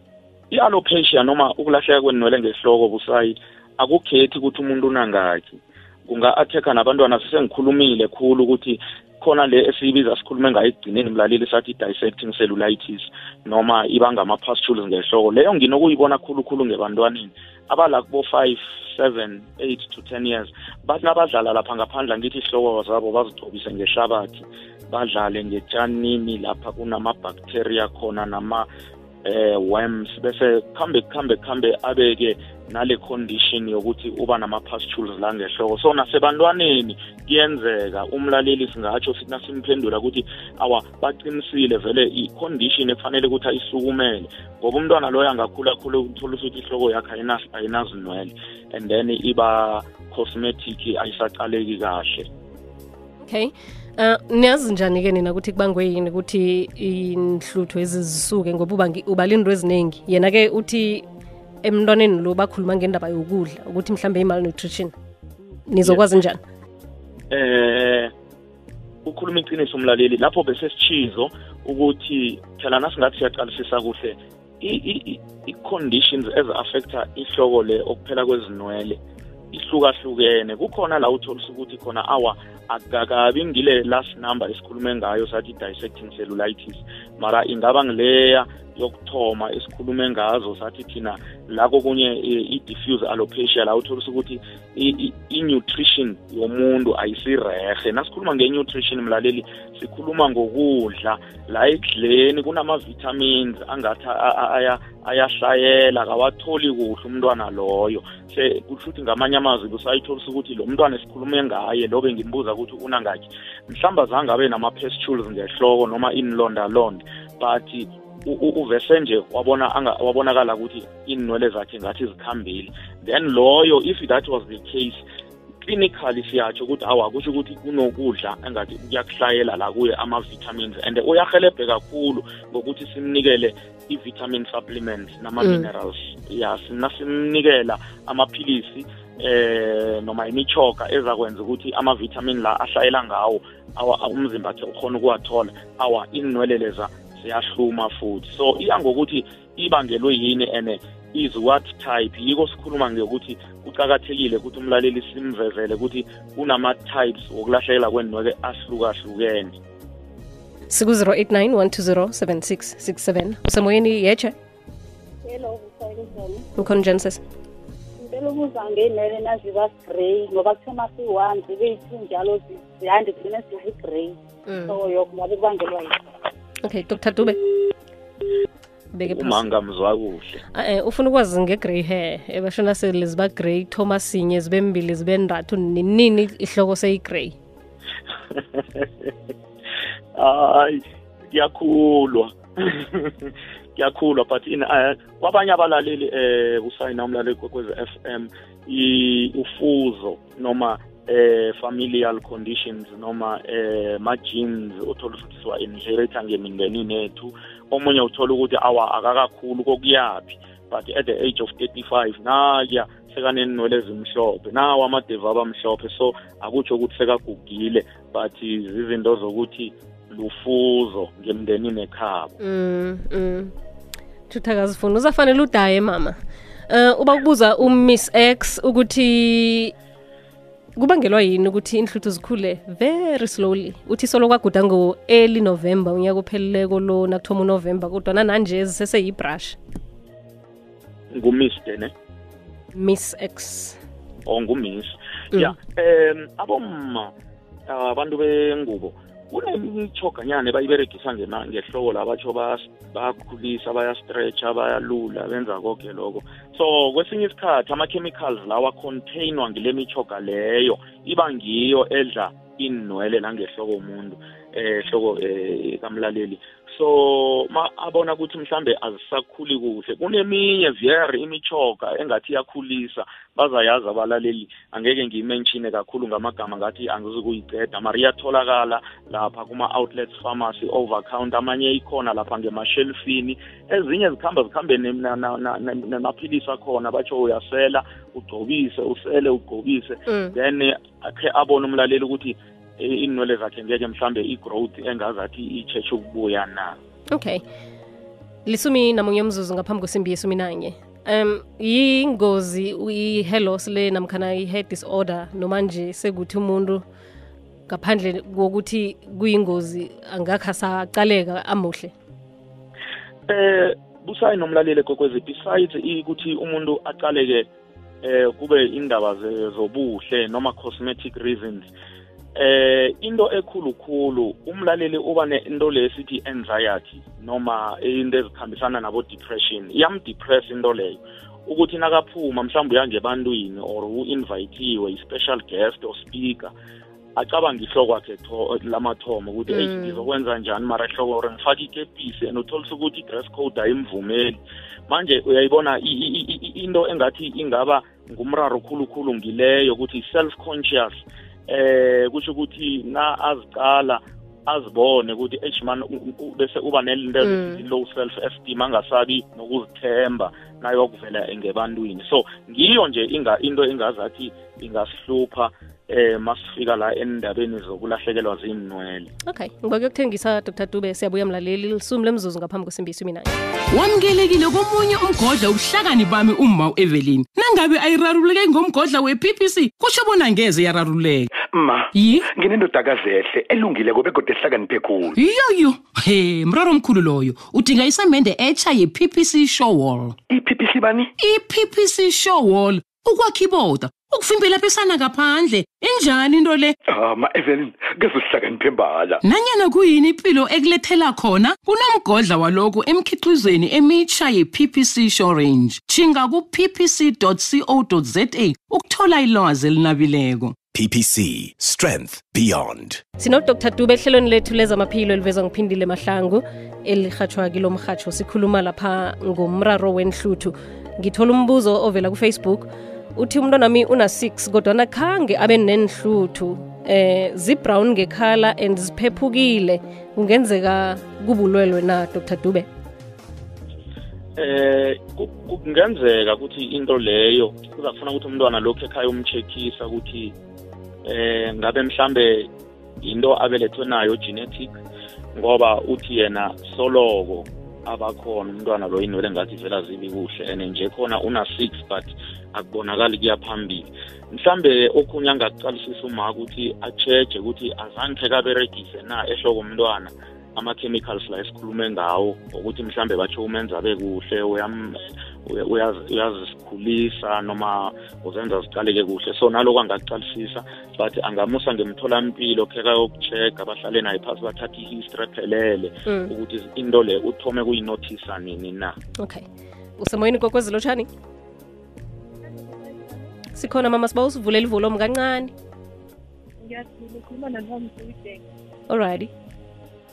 i-alopecia noma ukulahleka kwenwele ngehloko busayi akukhethi ukuthi umuntu unangaki kunga-atheka nabantwana sesengikhulumile khulu ukuthi khona le esiyibiza sikhulume ngayo ekugcineni mlaleli sathi dissecting cellulitis noma iba ngama-pustules ngehloko. Leyo nginokuyibona khulukhulu ngebantwaneni abala kubo five seven eight to ten years bathi nabadlala lapha ngaphandle ngithi ihloko zabo bazigcobise ngehlabathi badlale ngetshanini lapha kunama-bacteria khona nama eh worms bese kuhambe kuhambe kuhambe abeke nale condition yokuthi uba nama-pustules la ngehloko. So nasebantwaneni kuyenzeka umlaleli singatsho sithi nasimphendula ukuthi awa baqinisile vele i-condition ekufanele ukuthi ayisukumele. Ngoba umntwana loyo angakhula khule uthola ukuthi ihloko yakhe ayina- ayinazinwele and then iba cosmetic ayisaqaleki kahle. Okay. Uh, niyazi njani-ke nina ukuthi kubangwe yini ukuthi inhluthu ezizisuke ngoba uba ngi- ubala into eziningi? Yena-ke uthi emntwaneni lo bakhuluma ngendaba yokudla ukuthi mhlawumbe i-malnutrition. Nizokwazi njani? Eh ukhuluma iqiniso umlaleli lapho bese sichizo ukuthi phela nasingathi siyaqalisisa kuhle i-conditions ezi-affecta ihloko le okuphela kwezinwele. Ihlukahlukene. Kukhona la utholisa ukuthi khona awa akakabi ngile last number esikhulume ngayo sathi dissecting cellulitis. Mara ingaba ngileya? Yokuthoma esikhulume ngazo sathi thina la kokunye i- i-diffuse alopecia la utholisa ukuthi i- i- i-nutrition yomuntu ayisirehe nasikhuluma nge-nutrition mlaleli sikhuluma ngokudla. La ekudleni kunama-vitamins angathi a- a- aya- ayahlayela kawatholi kuhle umntwana loyo. Se kusho ukuthi ngamanye amazwi kusayitholisa ukuthi lo mntwana esikhulume ngaye lo bengimbuza ukuthi unangakhi. Mhlawumbe azange abe nama-pustules ngehloko noma inlondalonda but u- u- uvese nje wabona anga- wabonakala ukuthi inwele zakhe ngathi zikhambile. Then loyo if that was the case clinically siyatsho ukuthi awa kusho ukuthi kunokudla engathi kuyakuhlayela la kuye ama-vitamins and uyahelebhe kakhulu ngokuthi simnikele i-vitamin supplements nama-minerals. Ya simnikela amaphilisi eh noma imichoka ezakwenza ukuthi ama-vitamin la ahlayela ngawo awa umzimba wakhe ukhona ukuwathola. Awa inwele leza ziyahluma futhi. So iya ngokuthi ibangelwe yini and is what type? Yiko sikhuluma ngokuthi kuqakathekile ukuthi umlaleli simvezele ukuthi kunama-types wokulahlekelwa kwenwele ahlukahlukene. Siku-089 120 7667 usemoyeni yeche Hello, Msayizana. ukhona njani sesi Ngicela ukuza ngenwele naziba grey ngoba kuthoma si-one zibe yi-two njalo zi- ziyande kugcine ziyi-grey so yoko ngabe kubangelwa yini? Okay dr. Dube. Beke phasi. Umanga mzwa kuhle. Eh ufuna ukwazi nge-grey hair. Ebashona sele ziba grey thoma sinye zibe mbili zibe ndathu ninini ihloko seyi-grey? Hayi kuyakhulwa. Kuyakhulwa but in kwabanye abalaleli eh usayina umlaleli kwekwezi FM i ufuzo noma eh familial conditions noma eh ma genes uthola ukuthi siwa inherita ngemindenini yethu. Omunye uthola ukuthi awa akakakhulu kokuyaphi? But at the age of 35 naya sekanenwele ezimhlophe nawo amadeva abamhlophe. So akutsho ukuthi sekagugile but zizinto zokuthi lufuzo ngemndenini ekhabo mm mm. Thuthakazifuna uzafanele udaye mama. Uh, uba kubuza umiss x ukuthi kubangelwa yini ukuthi inhluthu zikhule very slowly? Uthi solo kwaguda ngo-early november unyaka upheleleko lo nakuthoma unovember kodwa nanje ziseseyibrush ngumiste ne miss x. Or ngumiss. Mm. ya um abomma abantu bengubo kunemithoganyana bayiberegisa ngema- ngehloko la batsho bas- bayakhulisa bayastretcha bayalula benza konke lokho. So kwesinye isikhathi ama-chemicals lawa containwa ngile mithoga leyo iba ngiyo edla inwele langehloko umuntu. Eh hloko eh kamlaleli. So ma abona ukuthi mhlambe azisakhuli kuhle. Kuneminye very imichoka engathi iyakhulisa. Bazayazi abalaleli angeke ngiyimenshine kakhulu ngamagama ngathi angizukuyiceda. Mara iyatholakala lapha kuma-outlets pharmacy over counter amanye ikhona lapha ngemashelfini ezinye zikhamba zikhambe namaphilisi akhona batsho uyasela ugcobise usele ugcobise. Mm. then akhe abone umlaleli ukuthi eh, inwele zakhe ngeke mhlambe i-growth engazathi itshetshe ukubuya na? Okay. Lisumi namunye umzuzu ngaphambi kwesimbi yesumi nanye. Um yingozi i-helos le namkhana i-head disorder noma nje sekuthi umuntu ngaphandle kokuthi kuyingozi angakha saqaleka amuhle? Eh busayi nomlaleli kokwezi besides ukuthi umuntu aqaleke eh kube indaba zobuhle noma cosmetic reasons eh into ekhulukhulu umlaleli uba nento lesithi anxiety noma into ezikhambisana nabo depression iyamdepress into leyo ukuthi nakaphuma mhlawumbe uyangebantwini or u-invitiwe i-special guest or speaker acabanga ihloko kwakhe lamathomo ukuthi eyi Mm. ngizokwenza njani mara ihloko or ngifake ikepisi and utholisa ukuthi i-dress code ayimvumeli manje uyayibona into engathi ingaba ngumraro khulukhulu ngileyo ukuthi self conscious eh kusho ukuthi na azicala azibone ukuthi eish man u- u- bese uba nento Mm. low self esteem angasabi nokuzithemba nayo kuvela ngebantwini so ngiyo nje inga into engazathi ingasihlupha eh masifika la endabeni zokulahlekelwa zinwele okay ngiba kuyokuthengisa dr. Dube siyabuya mlaleli. Lisumi lemzuzu ngaphambi kwesimbi isumi nanye wamukelekile komunye umgodla ubuhlakani bami umma u-evelyn. Nangabe ayirarululeke ngomgodla we-ppc kusho bona ngeze yararululeka. Ma yi? nginendodakazi ehle elungileko begodwa ehlakaniphe khulu yoyo he mraro omkhulu loyo. Udinga isamende etsha ye-ppc showwall i-ppc bani? I-ppc showwall ukwakha iboda ukuvimbela pesana ngaphandle injani into le? Ah ma-evelyn keze usihlakaniphe mbala nanyana kuyini impilo ekulethela khona? Kunomgodla walokhu emkhiqizweni emitsha ye-ppc shorange chinga ku-ppc co za ukuthola ilwazi elinabileko. PPC, strength beyond. sinodr dube ehlelweni lethu lezamaphilo elivezwa ngiphindile mahlangu elihatshwa kilo mhatsho sikhuluma lapha ngomraro wenhluthu. Ngithola umbuzo ovela kufacebook. Uthi umntwanami una-6 kodwana khange abe nenhluthu. Eh zibrown ngekhala and ziphephukile. Kungenzeka kubulwelwe na dr. Dube? Eh ku- ku- kungenzeka ukuthi into leyo kuzafuna ukuthi umntwana lokhu ekhaya umcheckisa ukuthi eh ngabe mhlambe into abelethwe nayo genetic ngoba uthi yena soloko abakhona umntwana lo inwele ngathi vela zibi kuhle and nje khona una 6 but akubonakali kuya phambili mhlambe okhunye angakucalisisa uma ukuthi acheje ukuthi azange kaberegise na ehloko umntwana ama-chemicals la esikhulume ngawo ukuthi mhlambe batsho umenza abe kuhle uyam- uyazisikhulisa noma uzenza zicaleke kuhle. So naloko angakucalisisa but angamusa ngemtholampilo kheka yokucheck-a bahlale naye phasi bathathe i-history ephelele Mm. ukuthi into le uthome kuyinothisa nini na. Okay. Usemoyeni kokwezilotshani sikhona mama siba usivulela ivulomu kancane ngiyathula ukhuluma nanomsuyideng alrighty.